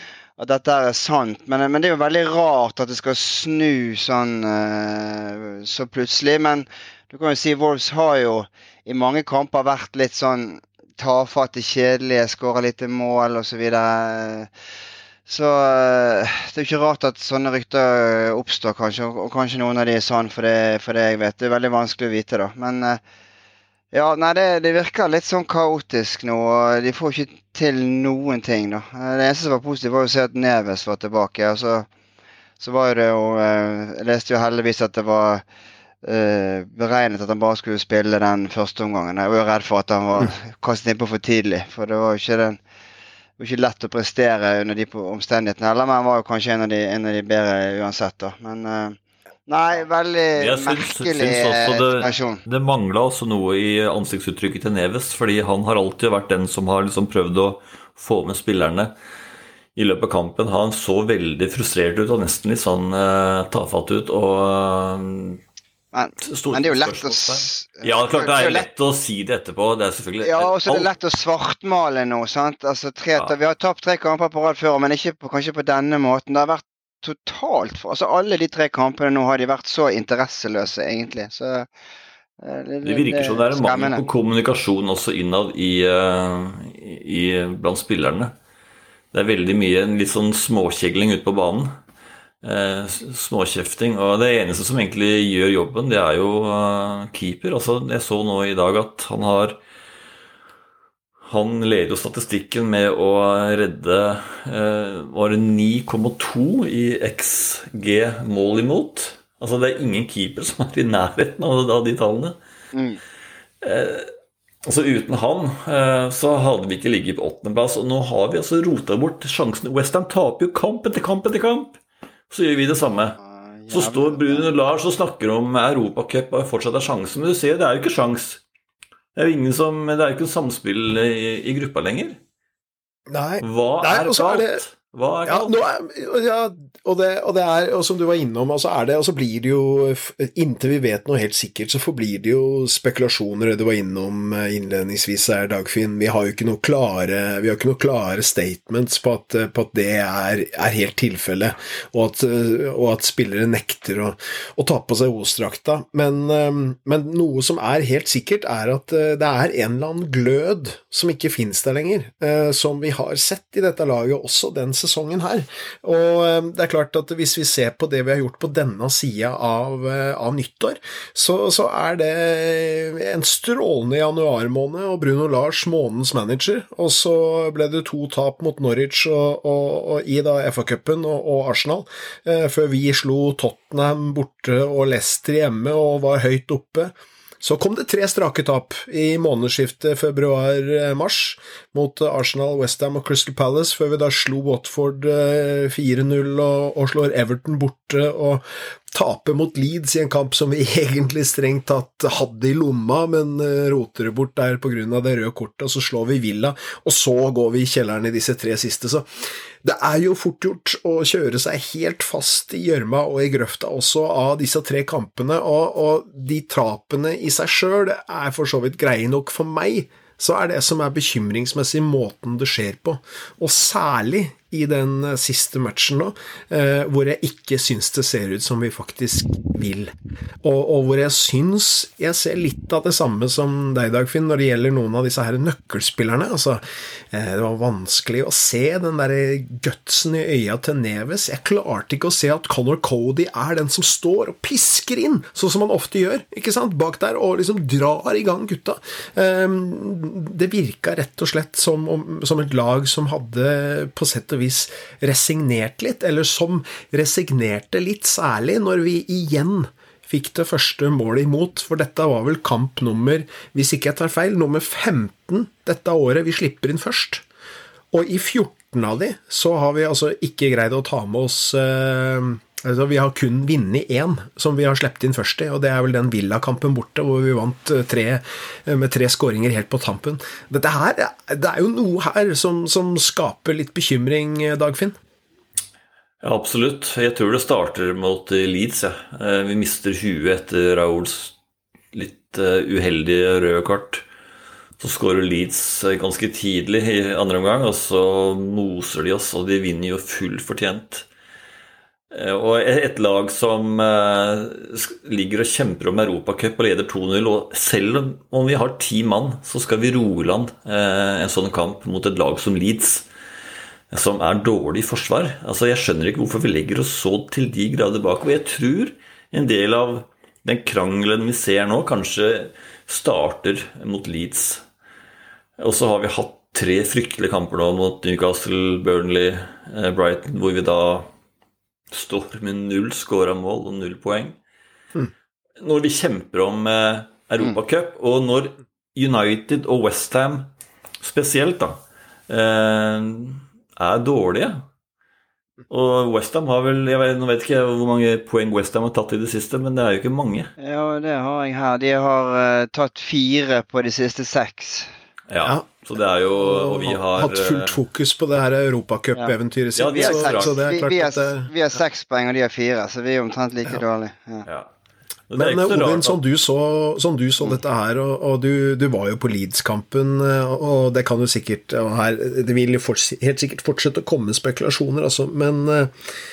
at dette er sant, men, men det er jo veldig rart at det skal snu sånn uh, så plutselig. Men du kan jo si Wolves har jo i mange kamper vært litt sånn tafatte, kjedelige, skåra lite mål osv. Så, videre. så eh, det er jo ikke rart at sånne rykter oppstår, kanskje. Og, kanskje noen av de er sann, for det, for det jeg vet. Det er veldig vanskelig å vite, da. Men eh, Ja, nei, det, det, virker litt sånn kaotisk nå. og De får ikke til noen ting, da. Det eneste som var positivt, var å se at Neves var tilbake. og så, så var det jo eh, Jeg leste jo heldigvis at det var uh, beregnet at han bare skulle spille den første omgangen. Jeg var jo redd for at han var kastet innpå for tidlig. For det var jo ikke, ikke lett å prestere under de omstendighetene heller. Men han var jo kanskje en av de, en av de bedre uansett, da. Men uh, Nei, veldig jeg syns, merkelig situasjon. Det, det mangla også noe i ansiktsuttrykket til Neves, fordi han har alltid vært den som har liksom prøvd å få med spillerne i løpet av kampen. Han så veldig frustrert ut og nesten litt sånn uh, tafatt ut. og uh, men, men, det er jo lett å Ja, klart det er lett å si det etterpå. Det er selvfølgelig Ja, og så er det lett å svartmale nå. sant? Altså, tre, ja. Vi har tapt tre kamper på rad før, men ikke på, kanskje på denne måten. Det har vært totalt for altså Alle de tre kampene nå har de vært så interesseløse, egentlig. Så eh, det, det, virker som det er en mangel på kommunikasjon også innad i, eh, i, blant spillerne. Det er veldig mye litt sånn småkjegling ute på banen. Eh, småkjefting. Og det eneste som egentlig gjør jobben, det er jo eh, keeper. Altså, jeg så nå i dag at han har han leder jo statistikken med å redde eh, Var det 9,2 i XG mål imot? Altså det er ingen keeper som er i nærheten av, de tallene. Mm. Eh, altså Uten han eh, så hadde vi ikke ligget på åttendeplass. Og nå har vi altså rota bort sjansen. Westham taper jo kamp etter kamp etter kamp. Så gjør vi det samme. Så står Bruno Lars og snakker om Europacup og fortsatt er sjanse, men du ser det er jo ikke sjans. Det er jo ingen som, det er ikke samspill i, i gruppa lenger. Nei. Hva Nei, er galt? Hva er galt? Ja, er, ja og, det, og, det, er, og som du var innom, altså er det, og så blir det jo Inntil vi vet noe helt sikkert, så forblir det jo spekulasjoner, det du var innom eh, innledningsvis her, Dagfinn. Vi har jo ikke noe klare, vi har ikke noe klare statements på at, på at det er, er helt tilfelle, og, og at, spillere nekter å, å ta på seg O-strakta. Men, eh, men noe som er helt sikkert, er at eh, det er en eller annen glød som ikke finnes der lenger, som vi har sett i dette laget også den sesongen her. Og eh, det er klart at hvis vi ser på det vi har gjort på denne sida av, eh, av, nyttår, så, så, er det en strålende januarmåned og Bruno Lars månedens manager. Og så ble det to tap mot Norwich og, og, og i da FA-cupen og, og, Arsenal, eh, før vi slo Tottenham borte og Leicester hjemme og var høyt oppe. Så kom det tre strake tap i månedsskiftet februar-mars mot Arsenal, Westham og Crystal Palace, før vi da slo Watford 4-0 eh, og, og slår Everton borte og taper mot Leeds i en kamp som vi egentlig strengt tatt hadde i lomma, men eh, roter det bort der pga. det røde kortet, og så slår vi Villa, og så går vi i kjelleren i disse tre siste. Så det er jo fort gjort å kjøre seg helt fast i gjørma og i grøfta også av disse tre kampene, og, og de trapene i seg sjøl er for så vidt greie nok for meg. Så er det som er bekymringsmessig måten det skjer på, og særlig i den eh, siste matchen nå, eh, hvor jeg ikke syns det ser ut som vi faktisk vil. Og, og, hvor jeg syns jeg ser litt av det samme som deg, Dagfinn, når det gjelder noen av disse her nøkkelspillerne. Altså, eh, det var vanskelig å se den der gutsen i øya til Neves. Jeg klarte ikke å se at Conor Cody er den som står og pisker inn, sånn som han ofte gjør, ikke sant, bak der, og liksom drar i gang gutta. Det virka rett og slett som, som et lag som hadde på sett og vis resignert litt, eller som resignerte litt, særlig når vi igjen fikk det første målet imot, for dette var vel kamp nummer, hvis ikke jeg tar feil, nummer 15 dette året vi slipper inn først. Og i 14 av de så har vi altså ikke greid å ta med oss eh, Altså, vi har kun vunnet én som vi har sluppet inn først i, og det er vel den Villa-kampen borte, hvor vi vant eh, tre, eh, med tre skåringer helt på tampen. Dette her, Det er jo noe her som, som skaper litt bekymring, eh, Dagfinn? Ja, absolutt. Jeg tror det starter mot Leeds. Ja. Vi mister huet etter Rauls litt uheldige røde kart. Så skårer Leeds ganske tidlig i andre omgang, og så moser de oss, og de vinner jo fullt fortjent. Eh, og et lag som eh, ligger og kjemper om Europacup og leder 2-0. Og selv om vi har ti mann, så skal vi roe land eh, en sånn kamp mot et lag som Leeds. Som er dårlig forsvar. Altså Jeg skjønner ikke hvorfor vi legger oss så til de grader bak. Og jeg tror en del av den krangelen vi ser nå, kanskje starter mot Leeds. Og så har vi hatt tre fryktelige kamper nå mot Newcastle, Burnley, Brighton, hvor vi da står med null scora mål og null poeng. Mm. Når vi kjemper om eh, Europacup, mm. og når United og Westham spesielt da eh, er dårlige og Westham har vel jeg vet, Nå vet ikke hvor mange poeng Westham har tatt i det siste, men det er jo ikke mange. Ja, det har jeg her. De har uh, tatt fire på de siste seks. Ja, ja. så det er jo Og vi har Hatt fullt eh, fokus på det her europacup-eventyret sitt. Ja, vi, har, så, vi, vi, har, vi er seks poeng, og de har fire, så vi er omtrent like ja. dårlige. Ja. Men Odin, som du så, som du så dette her, og, og du, du, var jo på Leeds-kampen, eh, og det kan jo sikkert og her, Det vil jo helt sikkert fortsette å komme spekulasjoner, altså, men uh,